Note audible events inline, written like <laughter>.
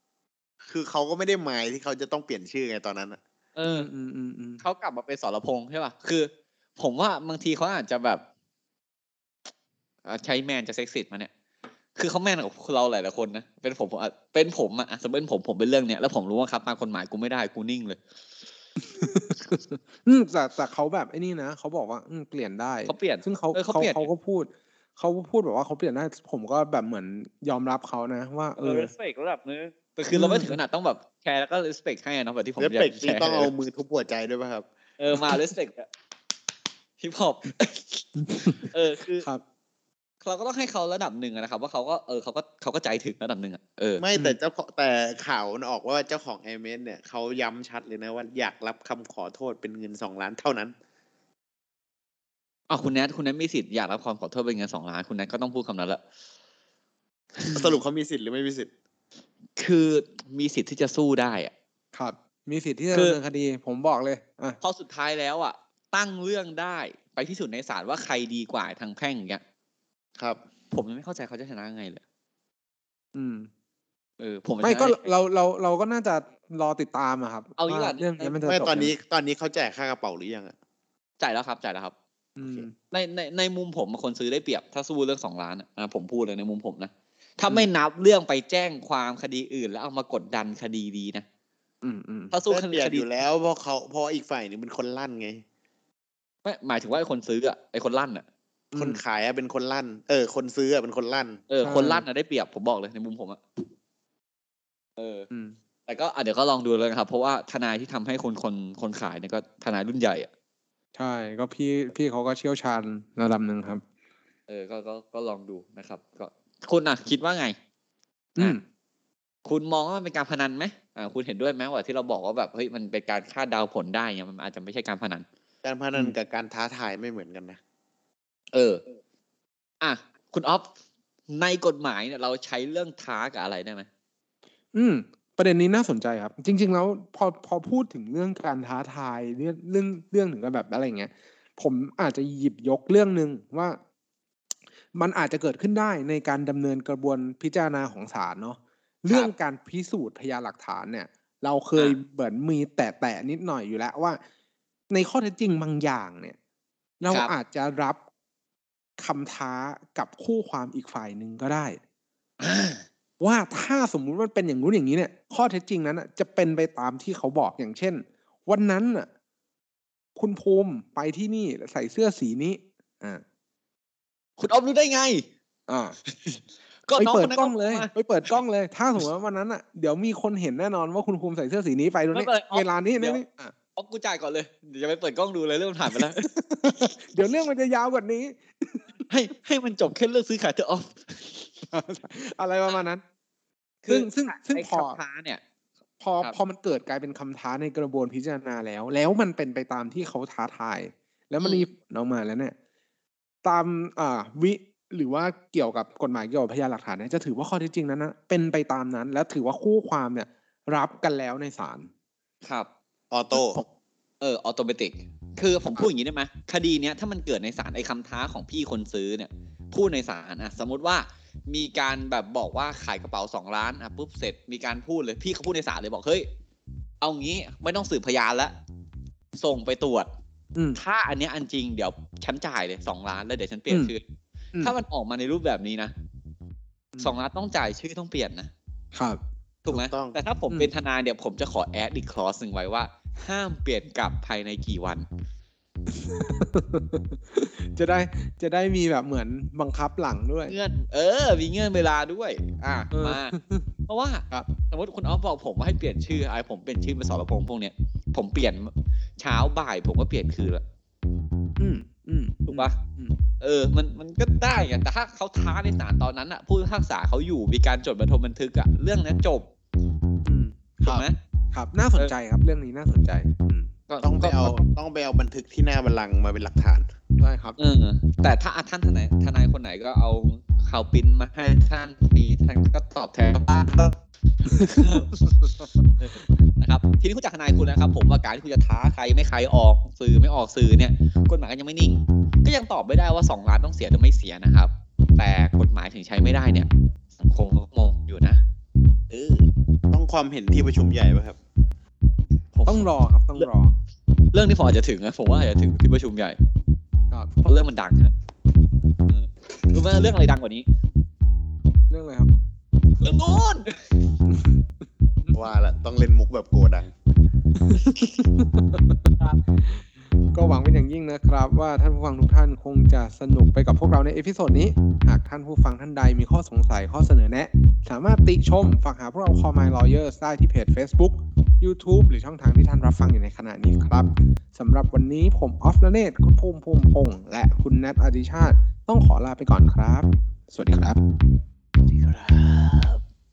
คือเขาก็ไม่ได้หมายที่เขาจะต้องเปลี่ยนชื่อไงตอนนั้นอะ เออ อืมอืมอืม เขากลับมาเป็นสรพงษ์ใช่ป่ะ คือ ผมว่าบางทีเขาอาจจะแบบเอ่อใช้แมนจะเซ็กซิตมาเนี่ย คือเขาแมนกับเราหลายๆคนนะ เป็นผมผมอ่ะเป็นผมอ่ะอ่ะสมมติเป็นผมผมเป็นเรื่องเนี้ย แล้วผมรู้ว่าครับตามกฎหมายกูไม่ได้กูนิ่งเลย อืมแต่แต่เขาแบบไอ้นี่นะเขาบอกว่าอืมเปลี่ยนได้ เขาเปลี่ยน ซึ่งเขา เออเขา เขา เปลี่ยน เขาก็พูดเขาก็พูดแบบว่าเขาเปลี่ยนได้ผมก็แบบเหมือนยอมรับเขานะ ว่า เออ เรสเปกระดับนึงแต่คือเราไม่ถึงขนาดต้องแบบแชร์แล้วก็เรสเปกให้อะเนาะแบบที่ผม เดฟ อยา เฟก กแช นี่ ร์ ต้องเอามือทุบหัวใจด้วยป่ะครับ เออมาเรสเปกฮิปฮอป <laughs> เออคือ ครับ เราก็ต้องให้เขาระดับหนึ่งอะนะครับ ว่าเขาก็เออเขาก็เขาก็ใจถึงระดับหนึ่งอะเออ ไม่แต่เจ้าของแต่ข่าวมันออกว่าเจ้าของไอเมนเนี่ยเขาย้ำชัดเลยนะว่าอยากรับคำขอโทษเป็นเงินสองล้านเท่านั้น อ้าวคุณแนทคุณแนทมีสิทธิ์อยากรับความขอโทษเป็นเงินสองล้านคุณแนทก็ต้องพูดคำนั้นละ สรุปเขามีสิทธิ์หรือไม่มีสิทธิ์ คือมีสิทธิ์ที่จะสู้ได้อะ ครับ มีสิทธิ์ที่จะ คือ ดำเนินคดี ผมบอกเลยอ่ะ พอสุดท้ายแล้วอ่ะ ตั้งเรื่องได้ไปที่สุดในศาลว่าใครดีกว่าทางแพ่งอย่างเงี้ย ครับ ผมยังไม่เข้าใจเขาจะชนะยังไงเลย อืม เออผม ไม่ก็ ชนะยังง เราเราเราก็น่าจะรอติดตามอะครับ เอาอย่างนี้ ว่ ก่อน เรื่องนี้มันจะ ไม่ จบ ตอนนี้ ยังไง ตอนนี้เขาแจกค่ากระเป๋าหรือยังอะ จ่ายแล้วครับจ่ายแล้วครับ อืม ในในในมุมผมอะคนซื้อได้เปรียบ ถ้าสู้เรื่องสองล้านอะอ่ะผมพูดเลยในมุมผมนะถ้าไม่นับเรื่องไปแจ้งความคดีอื่น แล้วเอามากดดันคดีดีนะ อืมอืม ถ้าสู้ ได้ ค เป ดี ลี่คยนอ ดี ยู่แล้วเพราะเขาเพราะอีกฝ่ายหนึงเป็นคนลั่นไง ไม่หมายถึงว่าไอ้คนซื้ออะไอ้คนลั่นอะ คนขายอะเป็นคนลั่น เออ คนซื้ออะเป็นคนลั่น เออคนลั่นนะได้เปรียบผมบอกเลยในมุมผมอะเออ อืม แต่ก็อ่ะเดี๋ยวก็ลองดูเลยครับ เพราะว่าทนายที่ทำให้คนคนคนขายเนี่ยก็ทนายรุ่นใหญ่อะ ใช่ ก็พี่พี่เขาก็เชี่ยวชาญระดับหนึ่งครับ เออก็ก็ก็ลองดูนะครับ ก็คุณอ่ะคิดว่าไง อื อ่ะ ม คุณมองว่ามันเป็นการพนันไหมอ่าคุณเห็นด้วยไหมว่าที่เราบอกว่าแบบเฮ้ยมันเป็นการคาดเดาผลได้เนี่ยมันอาจจะไม่ใช่การพนัน การพนัน อืม กับการท้าทายไม่เหมือนกันนะ เออ อ่ะคุณออฟในกฎหมายเนี่ยเราใช้เรื่องท้ากับอะไรได้ไหม <coughs> อืม ประเด็นนี้น่าสนใจครับ จริง ๆ แล้วพอพอพูดถึงเรื่องการท้าทายเรื่องเรื่องเรื่องถึงกับแบบอะไรอย่างเงี้ยผมอาจจะหยิบยกเรื่องหนึ่งว่า มันอาจจะเกิดขึ้นได้ในการดำเนินกระบวนพิจารณาของศาลเนาะเรื่องการพิสูจน์พยานหลักฐานเนี่ย เราเคยเหมือนมีแตะแตะนิดหน่อยอยู่แล้วว่า ในข้อเท็จจริงบางอย่างเนี่ย เราอาจจะรับคำท้ากับคู่ความอีกฝ่ายหนึ่งก็ได้ อ่า ว่าถ้าสมมุติมันเป็นอย่างนู้นอย่างนี้เนี่ย ข้อเท็จจริงนั้นน่ะจะเป็นไปตามที่เขาบอกอย่างเช่น วันนั้นน่ะ คุณภูมิไปที่นี่ใส่เสื้อสีนี้ อ่า คุณออฟรู้ได้ไง <laughs> อ่า ก็ ไป น้อง เปิ ค ด นนั้น กล้องเลย มา ไปเปิดกล้องเลย ถ้าสมมติว่าวันนั้นอ่ะเดี๋ยวมีคนเห็นแน่นอนว่าคุณภูมิใส่เสื้อสีนี้ไปตรงนี้ ไม่เป็นไรเอา เวลานี้นี่เดี๋ยว นี่อ่ะ ออฟกูจ่ายก่อนเลย เดี๋ยวจะไปเปิดกล้องดูเลยเรื่องมันผ่านไปแล้ว <laughs> เดี๋ยวเรื่องมันจะยาวกว่านี้ ให้ให้มันจบแค่เรื่องซื้อขายเธอออฟ <laughs> อะไรประมาณนั้น คือ ซึ่งซึ่งซึ่ง ไอ้ พอ คำท้าเนี่ย พอ ครับ พอมันเกิดกลายเป็นคำท้าในกระบวนพิจารณาแล้ว แล้วมันเป็นไปตามที่เขาท้าทาย แล้วมันมีผลออกมาแล้วเนี่ย ตามอ่าวิหรือว่าเกี่ยวกับกฎหมายเกี่ยวกับพยานหลักฐานเนี่ยจะถือว่าข้อเท็จจริงนั้นนะเป็นไปตามนั้น และถือว่าคู่ความเนี่ย รับกันแล้วในศาล ครับ ออโต้ เออออโตเมติก คือผมพูดอย่างนี้ได้ไหมคดีเนี้ยถ้ามันเกิดในศาลไอ้คำท้าของพี่คนซื้อเนี่ย พูดในศาลอ่ะ สมมติว่ามีการแบบบอกว่าขายกระเป๋าสองล้านอ่ะปุ๊บเสร็จมีการพูดเลยพี่เขาพูดในศาลเลยบอกเฮ้ยเอางี้ไม่ต้องสืบพยานละส่งไปตรวจ อืม ถ้าอันเนี้ยอันจริงเดี๋ยวฉันจ่ายเลยสองล้านแล้วเดี๋ยวฉันเปลี่ยน อืม ชื่ออ ม ถ้ามันออกมาในรูปแบบนี้นะสองล้านต้องจ่ายชื่อต้องเปลี่ยนนะ ครับ ถูกไหม ถูกต้อง แต่ถ้าผม อืม เป็นทนายเนี่ยผมจะขอแอดอีกคลอสหนึ่งไว้ว่า ห้ามเปลี่ยนกลับภายในกี่วัน <laughs> จะได้จะได้มีแบบเหมือนบังคับหลังด้วย เงื่อน เออ มีเงื่อนเวลาด้วย อ่ะ เออ มา เพราะว่า ครับ สมมติคุณออฟบอกผมว่าให้เปลี่ยนชื่อไอ้ผมเปลี่ยนชื่อเป็นสรพงษ์พวกเนี้ยผมเปลี่ยนเช้าบ่ายผมก็เปลี่ยนคืนละ อืมอืม ถูกปะ อืม เออ มันมันก็ได้ไงแต่ถ้าเขาท้าในศาลตอนนั้นอ่ะผู้พิพากษาเขาอยู่มีการจดบันทมบันทึกอ่ะเรื่องนั้นจบ อืม ถูกไหม ครับน่าสนใจครับ เรื่องนี้น่าสนใจอืม ก็ ต้องไป ก็ เอาต้องไปเอาบันทึกที่หน้าบัลลังก์มาเป็นหลักฐาน ได้ครับ เออแต่ถ้าอ่ะท่านทนายทนายคนไหนก็เอาข่าวปริ้นมาให้ท่านทีท่านก็ตอบแทนว่า นะครับทีนี้คุณจากทนายคุณนะครับ ผมว่าการที่คุณจะท้าใครไม่ใครออกสื่อไม่ออกสื่อเนี่ย กฎหมายก็ยังไม่นิ่ง ก็ยังตอบไม่ได้ว่า 2 ล้านต้องเสียหรือไม่เสียนะครับ แต่กฎหมายถึงใช้ไม่ได้เนี่ยสังคมก็งงอยู่นะเออ ต้องความเห็นที่ประชุมใหญ่ป่ะครับ ผม ต้องรอครับต้องรอ เรื่องที่ผมอาจจะถึงนะผมว่าอาจจะถึงที่ประชุมใหญ่ ครับ เพราะเรื่องมันดังฮะเออรู้ไหมเรื่องอะไรดังกว่านี้ เรื่องอะไรครับ เรื่องโน้น ว่าละต้องเล่นมุกแบบโกดัง ก็หวังเป็นอย่างยิ่งนะครับ ว่าท่านผู้ฟังทุกท่านคงจะสนุกไปกับพวกเราในเอพิโซดนี้ หากท่านผู้ฟังท่านใดมีข้อสงสัยข้อเสนอแนะ สามารถติชมฝากหาพวกเรา Call My Lawyers ได้ที่เพจ Facebook YouTube หรือช่องทางที่ท่านรับฟังอยู่ในขณะนี้ครับสำหรับวันนี้ผมออฟละเนตคุณภูมิภูมิพงษ์และคุณแนทอดิชาติ ต้องขอลาไปก่อนครับ สวัสดีครับ สวัสดี